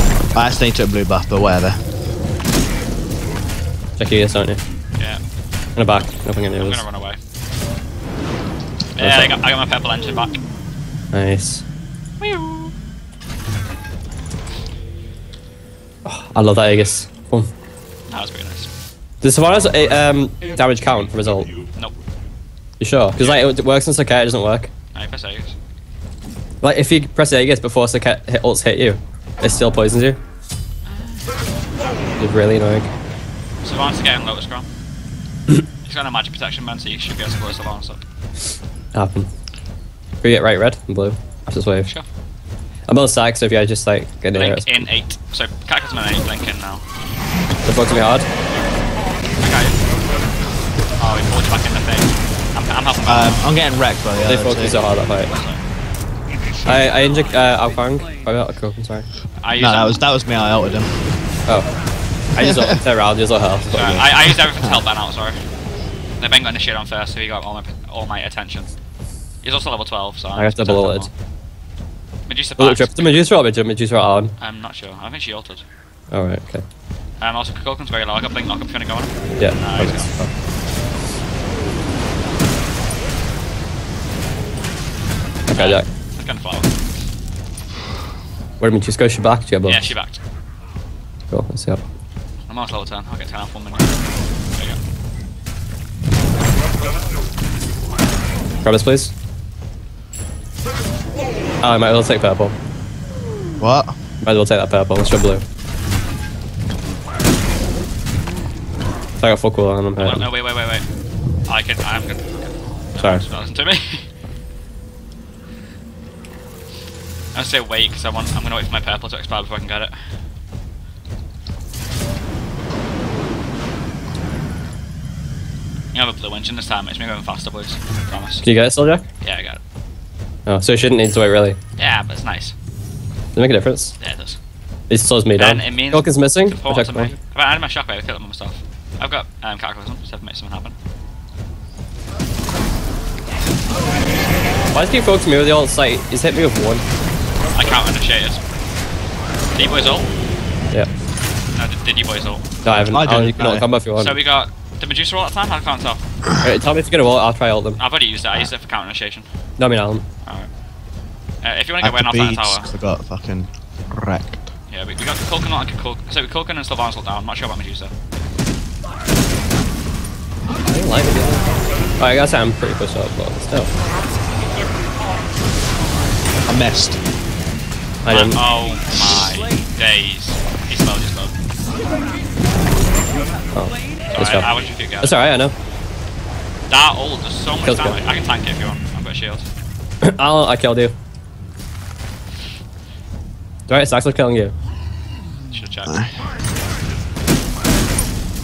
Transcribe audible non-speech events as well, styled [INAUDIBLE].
I accidentally took blue buff, but whatever. Check you, don't you? Yeah. In the back. Nothing in the I'm others. gonna run away. Yeah, I got, I got my purple engine back. Nice. Oh, I love that Aegis. Fun. That was pretty nice. Does Sylvanus uh, um, damage count from his ult? Nope. You sure? Because like it works in Serqet, it doesn't work. I press Aegis. Like if you press Aegis before Serqet hit, ults hit you, it still poisons you. It's really annoying. Sylvanus getting Lotus Crown. [COUGHS] He's got no magic protection, man, so you should be able to blow Sylvanus up. Happen. Can we get right red and blue? That's this wave. Sure. I'm on side, so if you guys just like get near Blink it, in 8. So, Cataclysm in 8, blink in now. the fuck's me hard. Okay. Oh, he pulled you back in the thing. I'm, I'm helping Um. I'm getting wrecked by the They other fucked me two. so hard that fight. I I injured uh, Alfang. Oh, not cool, I'm sorry. I use No, that was that was me. I ulted him. Oh. I just ult around, use [LAUGHS] all health. sorry, I, I used everything to help Ben out, sorry. The Ben got initiated on first, so he got all my, all my attention. He's also level 12, so I got double ulted. Medusa Oh, back. trip to Medusa or Medusa Medusa or Alan? I'm not sure. I think she ulted. Alright, okay. Um, also, Kokon's very low. I got Blink Knock up if you want to go on. Yeah. Nice. okay. Okay, Jack. Let's go in flower. Where did Medusa go? She back? She got Yeah, buffed? she backed. Cool, let's see how. I'm almost level 10. I'll get 10 off one minute. There you go. Grab us, please. Oh, I might as well take purple. What? Might as well take that purple. Let's try blue. So I got full cooldown on Oh, him. no, wait, wait, wait, wait. I can, I'm good. Sorry. Listen to me. [LAUGHS] I say wait because I want. I'm gonna wait for my purple to expire before I can get it. You have a blue engine this time. It's me going faster, boys. Promise. Can you get it still, Jack? Yeah, I got it. Oh, so you shouldn't need to wait, really. Yeah, but it's nice. Does it make a difference? Yeah, it does. It slows me down. And it means- Falcon's missing. It's important Check to me. one. If I had my shockwave, I kill them myself. I've got um, cataclysm, so if I make something happen. Why does he focusing me with the old like, he's hit me with one. I counter initiators. Did you boys all? Yeah. No, did, did you boys all? No, I haven't. I I didn't, you can no. ult combo if you want. So we got the Medusa ult that time? I can't tell. Alright, tell me if you're gonna ult, I'll try ult them. I've already used it. I used it for counter initiation. No, I mean Alan. Alright. Uh, if you wanna get have away the off that beads tower. 'cause I got fucking wrecked. Yeah, we, we got Kulkan and Kulkan. So we Kulkan and Sylvanus ult down. I'm not sure about Medusa. I don't like it. Alright, I gotta say I'm pretty pushed up, but still. I missed. I didn't. Oh my days. He slowed, he slowed. Oh. Let's go. I, I wish you could get That's alright, I know. That ult does so much Kills damage. good. I can tank it if you want. I've got a shield. [CLEARS THROAT] I'll, I killed you. Alright, it's actually killing you. Should check. Aye.